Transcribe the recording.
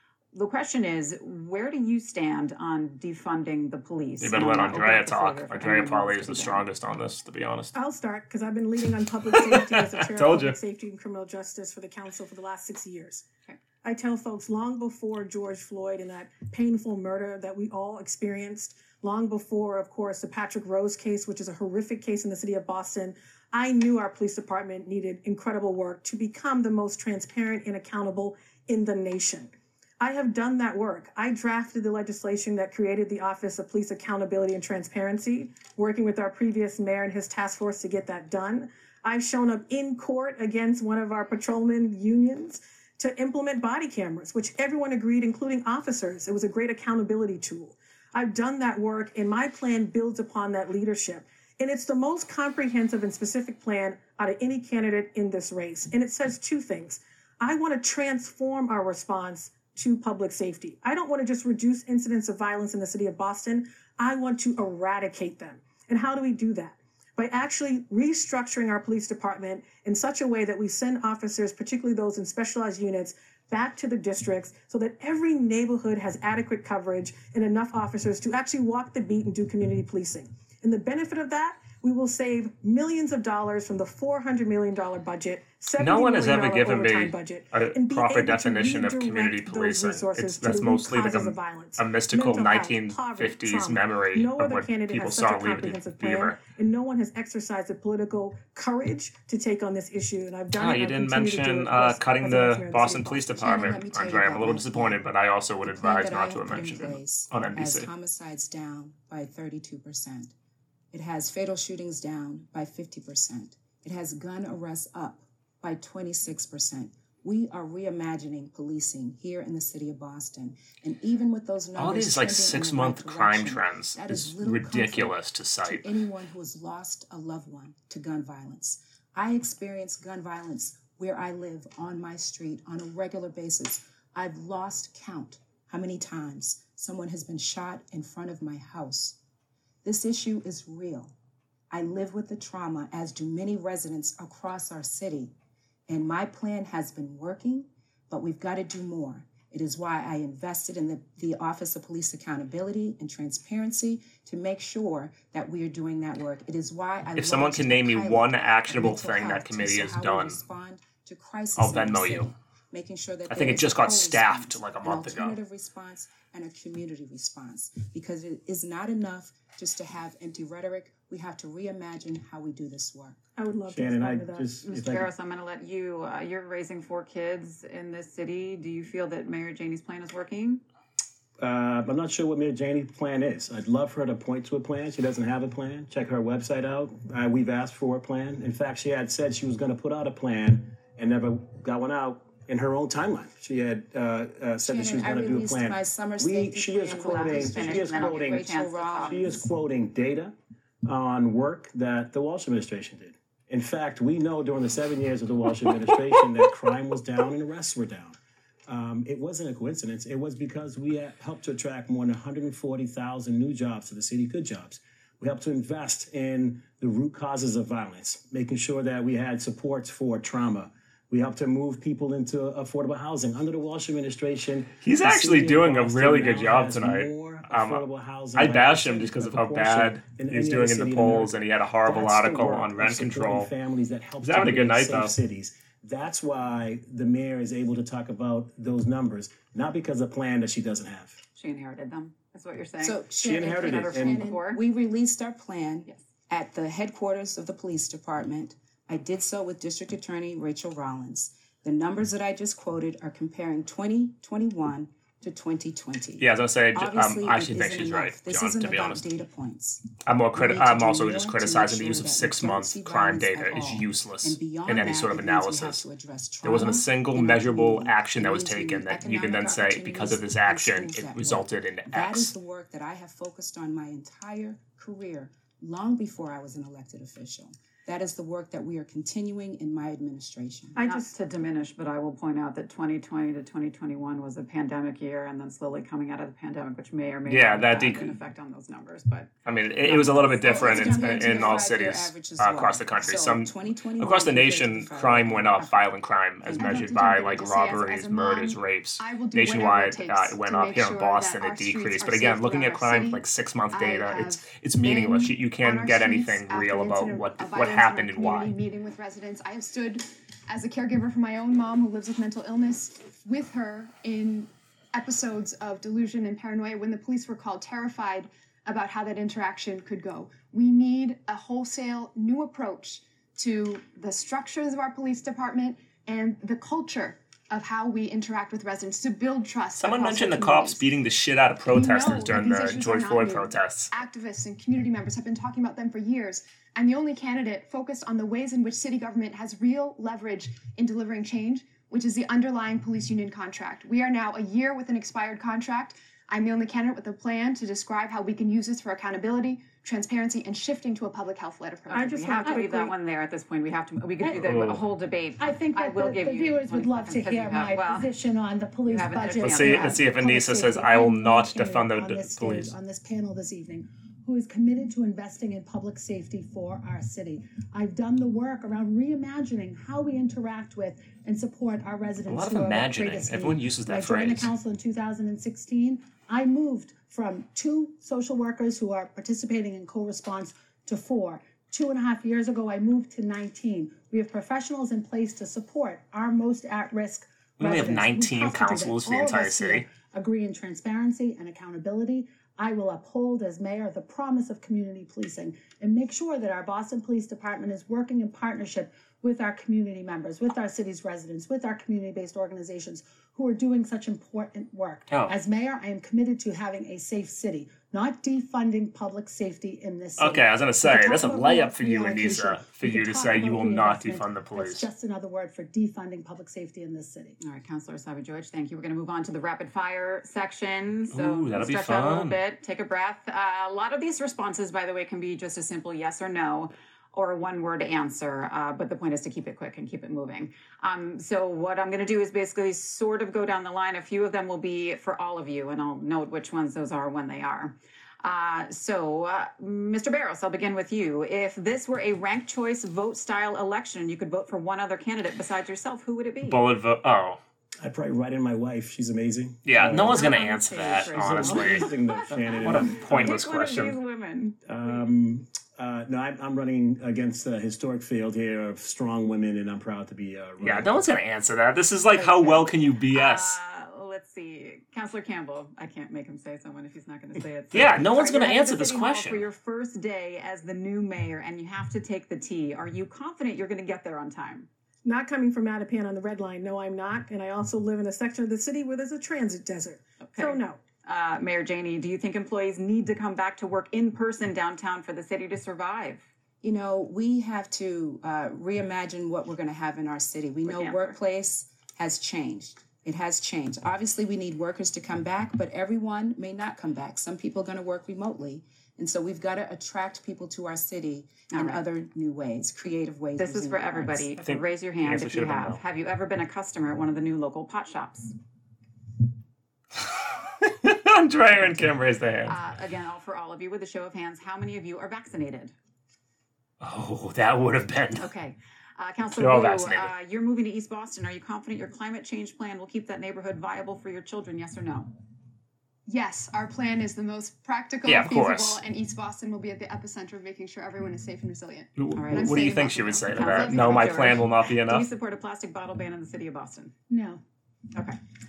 The question is, where do you stand on defunding the police? You better And let Andrea up the floor talk. Andrea anyone probably is the begin. strongest on this, to be honest. I'll start because I've been leading on public safety as a chair of Told you. public safety and criminal justice for the council for the last six years. Okay. I tell folks long before George Floyd and that painful murder that we all experienced, long before, of course, the Patrick Rose case, which is a horrific case in the city of Boston, I knew our police department needed incredible work to become the most transparent and accountable in the nation. I have done that work. I drafted the legislation that created the Office of Police Accountability and Transparency, working with our previous mayor and his task force to get that done. I've shown up in court against one of our patrolman unions to implement body cameras, which everyone agreed, including officers. It was a great accountability tool. I've done that work, and my plan builds upon that leadership. And it's the most comprehensive and specific plan out of any candidate in this race. And it says two things. I want to transform our response to public safety. I don't want to just reduce incidents of violence in the city of Boston. I want to eradicate them. And how do we do that? By actually restructuring our police department in such a way that we send officers, particularly those in specialized units, back to the districts so that every neighborhood has adequate coverage and enough officers to actually walk the beat and do community policing. And the benefit of that we will save millions of dollars from the $400 million budget. No one has ever given me budget, a proper definition of community policing. It's, that's mostly like a, a mystical 1950s memory no of what people saw Leave It Beaver. And no one has exercised the political courage to take on this issue. And I've done oh, it. You didn't mention uh, cutting the Boston Police Department, Andre. I'm a little disappointed, but I also would advise not to mention it on NBC. As homicides down by 32 percent. It has fatal shootings down by 50%. It has gun arrests up by 26%. We are reimagining policing here in the city of Boston. And even with those numbers, all these like six month right crime trends is ridiculous to cite. To anyone who has lost a loved one to gun violence. I experience gun violence where I live on my street on a regular basis. I've lost count how many times someone has been shot in front of my house this issue is real. I live with the trauma, as do many residents across our city. And my plan has been working, but we've got to do more. It is why I invested in the, the Office of Police Accountability and Transparency to make sure that we are doing that work. It is why I. If someone can name me one actionable thing that committee has done, I'll Venmo you. Making sure that I think it just got staffed like a month ago. Alternative response and a community response because it is not enough just to have empty rhetoric. We have to reimagine how we do this work. I would love Shannon, to I that. just Mr. Harris, I'm going to let you. Uh, you're raising four kids in this city. Do you feel that Mayor Janey's plan is working? Uh, I'm not sure what Mayor Janey's plan is. I'd love for her to point to a plan. She doesn't have a plan. Check her website out. Uh, we've asked for a plan. In fact, she had said she was going to put out a plan and never got one out in her own timeline. She had uh, uh, said Shannon, that she was going to do a plan. My summer we, she is quoting. She is quoting. She is quoting data on work that the Walsh administration did. In fact, we know during the seven years of the Walsh administration that crime was down and arrests were down. Um, it wasn't a coincidence. It was because we helped to attract more than 140,000 new jobs to the city, good jobs. We helped to invest in the root causes of violence, making sure that we had supports for trauma, we helped to move people into affordable housing under the Walsh administration. He's actually doing a really good job tonight. Um, I bash him just because of how bad he's doing in the polls, and he had a horrible That's article on rent control. Families that help he's having a good night though. Cities. That's why the mayor is able to talk about those numbers, not because of a plan that she doesn't have. She inherited them. That's what you're saying. So she inherited it. And we released our plan yes. at the headquarters of the police department I did so with District Attorney Rachael Rollins. The numbers that I just quoted are comparing 2021 to 2020. Yeah, as I say, um, I actually think she's enough. right, this John, isn't to be about honest. data points. I'm more criti- I'm also just criticizing the use of six month crime data is useless in any sort of analysis. There wasn't a single measurable action that was taken that you can then say because of this action it resulted in X. That is the work that I have focused on my entire career, long before I was an elected official. That is the work that we are continuing in my administration. I Not just to diminish, but I will point out that 2020 to 2021 was a pandemic year, and then slowly coming out of the pandemic, which may or may yeah, not that have dec- an effect on those numbers. But I mean, it, it was a little bit different in, in all cities uh, across the country. So Some across the nation, crime went up, violent crime, as measured by like robberies, murders, rapes. Nationwide, it, uh, it went up. Here in Boston, it decreased. But again, looking at crime like six month data, it's it's meaningless. You, you can't get anything real about what what happened and why. Meeting with residents, I have stood as a caregiver for my own mom who lives with mental illness with her in episodes of delusion and paranoia when the police were called, terrified about how that interaction could go. We need a wholesale new approach to the structures of our police department and the culture of how we interact with residents to build trust. Someone mentioned the cops beating the shit out of protesters during the George Floyd protests. Activists and community members have been talking about them for years. I'm the only candidate focused on the ways in which city government has real leverage in delivering change, which is the underlying police union contract. We are now a year with an expired contract. I'm the only candidate with a plan to describe how we can use this for accountability, transparency, and shifting to a public health led approach. I just We have to want leave that one there at this point. We have to, we could do the Oh. whole debate. I think I that will the, give the you viewers would love to seconds 'cause you hear have- my well, position on the police budget. Let's see- let's see if public Annissa says, "I will not candidate defund the on d- stage, police." On this panel this evening, who is committed to investing in public safety for our city. I've done the work around reimagining how we interact with and support our residents. lot of who are at imagining. Everyone uses that I joined phrase. the council in 2016. I moved from two social workers who are participating in co-response to four. Two and a half years ago, I moved to 19. We have professionals in place to support our most at-risk We only have residents. 19 have to do counselors for the entire city. Agree in transparency and accountability. I will uphold as mayor the promise of community policing and make sure that our Boston Police Department is working in partnership with our community members, with our city's residents, with our community-based organizations who are doing such important work. Oh. As mayor, I am committed to having a safe city, not defunding public safety in this city. Okay, I was gonna say that's a layup for you, reallocation. Annissa, for you to say you will not defund the police. That's just another word for defunding public safety in this city. All right, Councilor Essaibi George, thank you. We're going to move on to the rapid fire section. So Ooh, that'll be stretch out a little bit, take a breath. Uh, a lot of these responses, by the way, can be just a simple yes or no or a one word answer. Uh, but the point is to keep it quick and keep it moving. Um, so what I'm going to do is basically sort of go down the line. A few of them will be for all of you, and I'll note which ones those are when they are. Uh, so, uh, Mr. Barros, I'll begin with you. If this were a ranked choice vote style election, you could vote for one other candidate besides yourself. Who would it be? Bullet vote. Oh, I'd probably write in my wife. She's amazing. yeah. Uh, No one's gonna answer that, honestly. amazing, the candidate. What a pointless Pick one of these question. women. Um, uh, no, I'm, I'm running against a historic field here of strong women, and I'm proud to be. Uh, running. Yeah, no one's gonna answer that. This is like, how well can you BS? Uh, let's see. Councillor Campbell. I can't make him say someone if he's not going to say it. So- Yeah, no one's gonna answer this question. For your first day as the new mayor, and you have to take the T. Are you confident you're going to get there on time? Not coming from Mattapan on the red line. No, I'm not. And I also live in a section of the city where there's a transit desert. Okay. So no. Uh, Mayor Janey, do you think employees need to come back to work in person downtown for the city to survive? You know, we have to uh, reimagine what we're going to have in our city. We know can't. workplace has changed. It has changed. Obviously, we need workers to come back, but everyone may not come back. Some people are going to work remotely. And so we've got to attract people to our city in right. other new ways, creative ways. This is for arts. everybody. think Raise your hand if you have been have. no. Have you ever been a customer at one of the new local pot shops? Andrea and Kim raised their hand. Uh, again, all for all of you with a show of hands. How many of you are vaccinated? Oh, that would have been. Okay. Uh, Councilor They're Wu, uh, you're moving to East Boston. Are you confident your climate change plan will keep that neighborhood viable for your children? Yes or no? Yes, our plan is the most practical, Yeah, of feasible, course. and East Boston will be at the epicenter of making sure everyone is safe and resilient. What, right. what do you think saying she would say to that? No, my George. plan will not be enough. Do you support a plastic bottle ban in the city of Boston? No. Okay.